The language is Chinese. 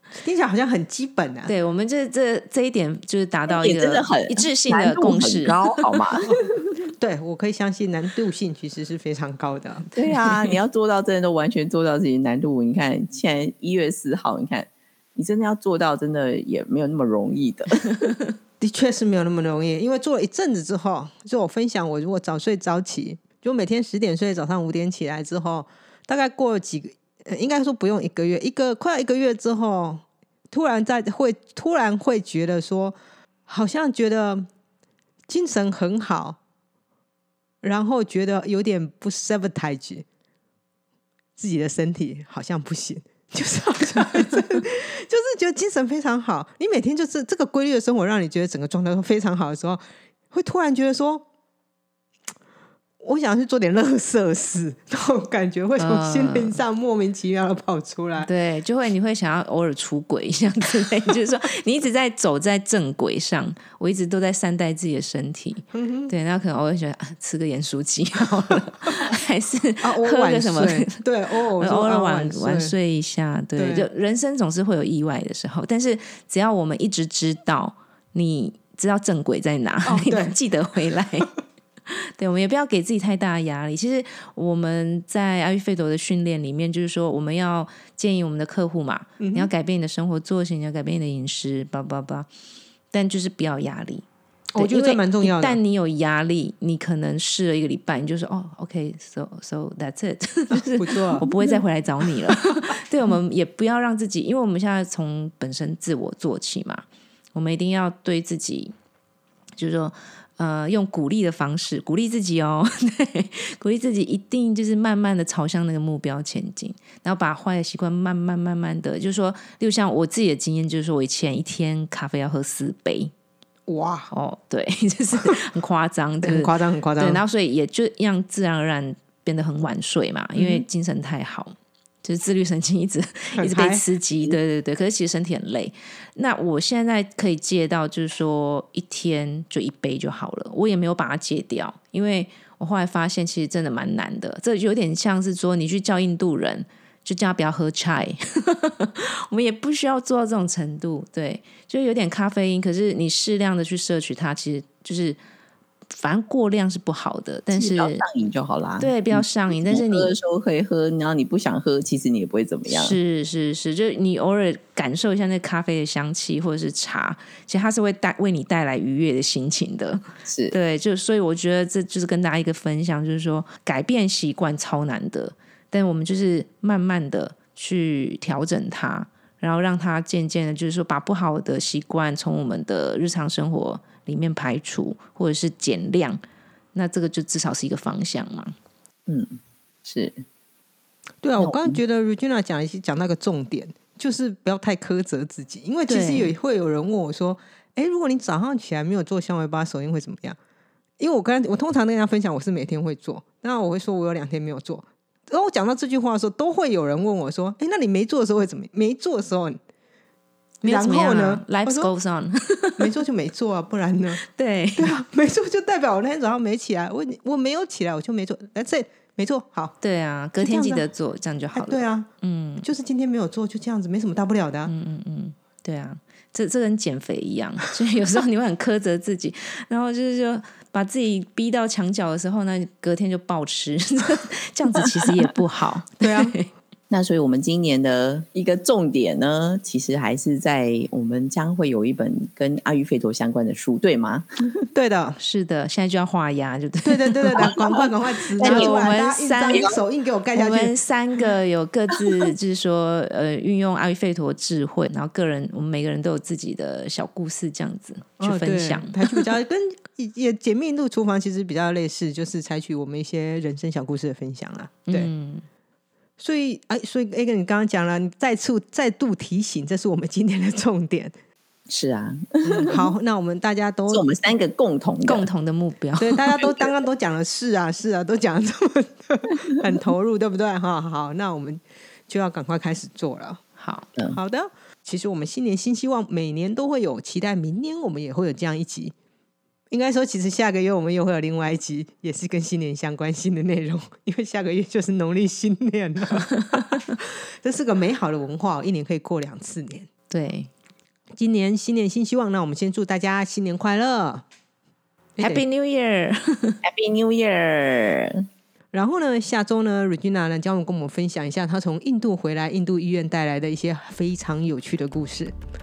听起来好像很基本啊。对我们这这这一点就是达到一哎也个真的很一致性难的度共很识。高好吗？对，我可以相信难度性其实是非常高的。 对啊，你要做到真的都完全做到自己的难度，你看现在一月四号，你看你真的要做到，真的也没有那么容易的。的确是没有那么容易，因为做了一阵子之后，就我分享，我如果早睡早起，就每天十点睡，早上五点起来之后，大概过了几个，呃应该说不用一个月，一个快要一个月之后，突然在会突然会觉得说，好像觉得精神很好，然后觉得有点不 sabotage 自己的身体，好像不行， 就是好像会这样就是觉得精神非常好。你每天就是这个规律的生活，让你觉得整个状态都非常好的时候，会突然觉得说，我想去做点乐色事，那种感觉会从心灵上莫名其妙的跑出来。对，就会你会想要偶尔出轨一下之类，就是说你一直在走在正轨上，我一直都在善待自己的身体。嗯对，那可能偶尔想、啊、吃个盐酥鸡好了， 还是啊，我喝个晚什么，睡，对，偶尔偶尔啊晚晚晚睡一下。对，对就人生总是会有意外的时候，但是只要我们一直知道，你知道正轨在哪，哦你对能记得 回来。对，我们也不要给自己太大的压力。其实我们在阿育吠陀的训练里面，就是说我们要建议我们的客户嘛，嗯你要改变你的生活作息，你要改变你的饮食，叭叭叭。但就是不要压力，哦我对觉得因为这蛮重要一的旦。你有压力，你可能试了一个礼拜，你就说哦，OK，so so that's it，就是不错我不会再回来找你 了。对，我们也不要让自己，因为我们现在从本身自我做起嘛，我们一定要对自己，就是说。呃，用鼓励的方式鼓励自己哦， 对，鼓励自己一定就是慢慢的朝向那个目标前进，然后把坏的习惯慢慢慢慢的，就是说，例如像我自己的经验，就是说我以前一天咖啡要喝四杯，哇，哦，对，就是很夸张，对 对很夸张，很夸张对，。然后所以也就让自然而然变得很晚睡嘛，嗯因为精神太好，就是自律神经一直很一直被嗨刺激，对对对。可是其实身体很累。那我现在可以戒到，就是说一天就一杯就好了，我也没有把它戒掉，因为我后来发现其实真的蛮难的，这有点像是说你去叫印度人。就叫他不要喝 chai，我们也不需要做到这种程度，对，就有点咖啡因，可是你适量的去摄取它，其实就是反正过量是不好的， 但其实是不要上瘾就好啦。对，不要上瘾，但是你喝的时候可以喝，然后你不想喝，其实你也不会怎么样。是是是，就是你偶尔感受一下那咖啡的香气或者是茶，其实它是会带为你带来愉悦的心情的。是对，就所以我觉得这就是跟大家一个分享，就是说改变习惯超难的，但我们就是慢慢的去调整它，然后让它渐渐的，就是说把不好的习惯从我们的日常生活里面排除，或者是减量。那这个就至少是一个方向嘛。是，对啊，我我刚刚觉得 Regina 讲一些讲到一个重点，就是不要太苛责自己，因为其实对也会有人问我说：“哎，如果你早上起来没有做香尾巴手印会怎么样？”因为我刚我通常跟大家分享我是每天会做，那我会说我有两天没有做。然后我讲到这句话的时候，都会有人问我说：“哎，那你没做的时候会怎么？没做的时候，没有然怎么样后呢啊、？Life 我 s 说 goes on， 没做就没做啊，不然呢？ 对，对啊，没做就代表我那天早上没起来，我我没有起来我就没做，That's it，没做好。”对啊，隔这样天记的得做，这样就哎好了。对啊，嗯，就是今天没有做，就这样子，没什么大不了的、嗯啊。对啊，这这跟减肥一样， 所以有时候你会很苛责自己， 然后就是说把自己逼到墙角的时候呢，隔天就暴吃， 这样子其实也 不好。对 啊，那所以我们今年的一个重点呢，其实还是在我们将会有一本跟阿育吠陀相关的书，对吗？对的，是的，现在就要画押，就对。对的，对的， 赶赶快赶快指那拿你出来，我们啊大家印三章印手印给我盖下我们去。三个有各自 就是说，呃，运用阿育吠陀智慧，然后个人，我们每个人都有自己的小故事，这样子去哦分对享。采取比较 跟也也解密度厨房其实比较类似，就是采取我们一些人生小故事的分享啦。对，嗯，所以哎，所以 A 哥你刚刚讲了，你再次再度提醒，这是我们今天的重点。是啊，嗯好，那我们大家 都是我们三个共同的共同的目 标。对，大家都刚刚都讲了是啊是啊，都讲了这么的 很投入，对不对？哈，好，那我们就要赶快开始做了。好，嗯好的，其实我们新年新希望，每年都会有，期待明年我们也会有这样一集。应该说，其实下个月我们又会有另外一集，也是跟新年相关新的内容，因为下个月就是农历新年了。 这是个美好的文化，一年可以过两次年。对今年新年新希望，那我们先祝大家新年快乐，Happy New Year！ Happy New Year，然后呢，下周呢，Regina 呢将会跟我们分享一下她从印度回来印度医院带来的一些非常有趣的故事。